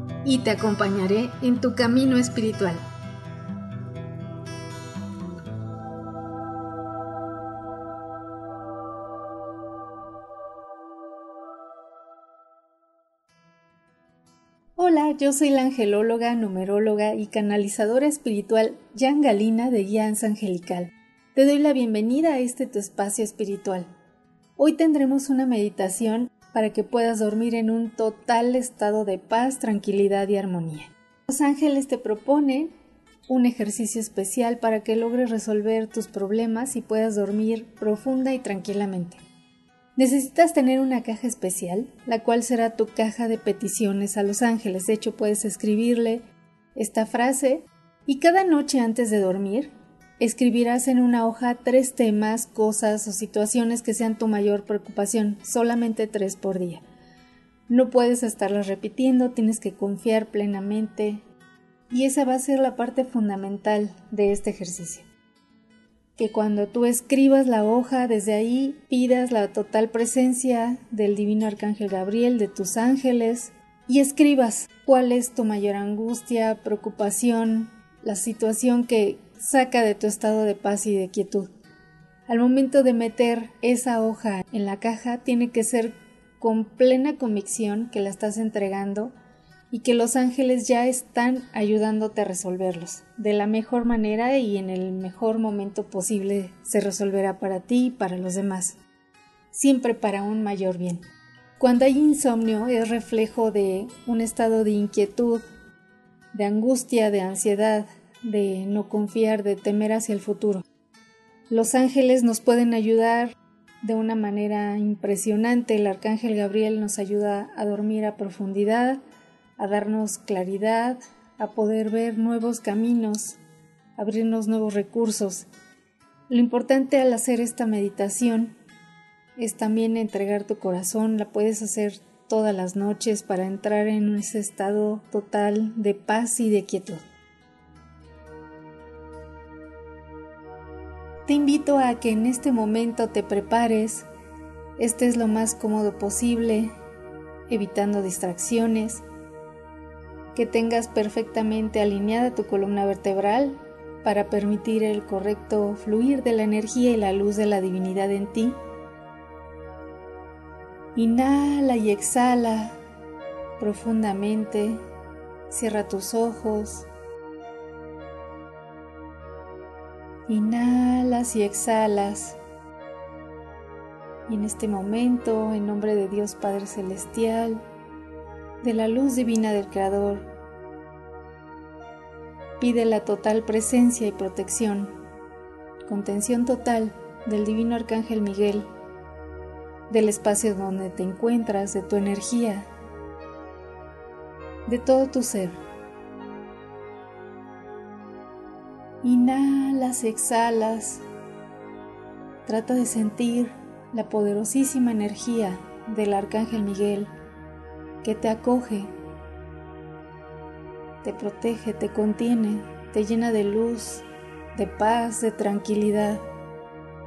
y te acompañaré en tu camino espiritual. Yo soy la angelóloga, numeróloga y canalizadora espiritual Jan Galina de Guianza Angelical. Te doy la bienvenida a este tu espacio espiritual. Hoy tendremos una meditación para que puedas dormir en un total estado de paz, tranquilidad y armonía. Los ángeles te proponen un ejercicio especial para que logres resolver tus problemas y puedas dormir profunda y tranquilamente. Necesitas tener una caja especial, la cual será tu caja de peticiones a los ángeles. De hecho, puedes escribirle esta frase y cada noche antes de dormir escribirás en una hoja tres temas, cosas o situaciones que sean tu mayor preocupación, solamente tres por día. No puedes estarlas repitiendo, tienes que confiar plenamente y esa va a ser la parte fundamental de este ejercicio. Que cuando tú escribas la hoja, desde ahí pidas la total presencia del Divino Arcángel Gabriel, de tus ángeles, y escribas cuál es tu mayor angustia, preocupación, la situación que, saca de tu estado de paz y de quietud. Al momento de meter esa hoja en la caja, tiene que ser con plena convicción que la estás entregando y que los ángeles ya están ayudándote a resolverlos de la mejor manera y en el mejor momento posible se resolverá para ti y para los demás, siempre para un mayor bien. Cuando hay insomnio es reflejo de un estado de inquietud, de angustia, de ansiedad, de no confiar, de temer hacia el futuro. Los ángeles nos pueden ayudar de una manera impresionante. El arcángel Gabriel nos ayuda a dormir a profundidad, a darnos claridad, a poder ver nuevos caminos, abrirnos nuevos recursos. Lo importante al hacer esta meditación es también entregar tu corazón, la puedes hacer todas las noches para entrar en ese estado total de paz y de quietud. Te invito a que en este momento te prepares, estés lo más cómodo posible, evitando distracciones, que tengas perfectamente alineada tu columna vertebral para permitir el correcto fluir de la energía y la luz de la divinidad en ti. Inhala y exhala profundamente, cierra tus ojos. Inhalas y exhalas. Y en este momento, en nombre de Dios Padre Celestial, de la luz divina del Creador, pide la total presencia y protección, contención total del Divino Arcángel Miguel, del espacio donde te encuentras, de tu energía, de todo tu ser. Inhalas, exhalas. Trata de sentir la poderosísima energía del Arcángel Miguel que te acoge, te protege, te contiene, te llena de luz, de paz, de tranquilidad,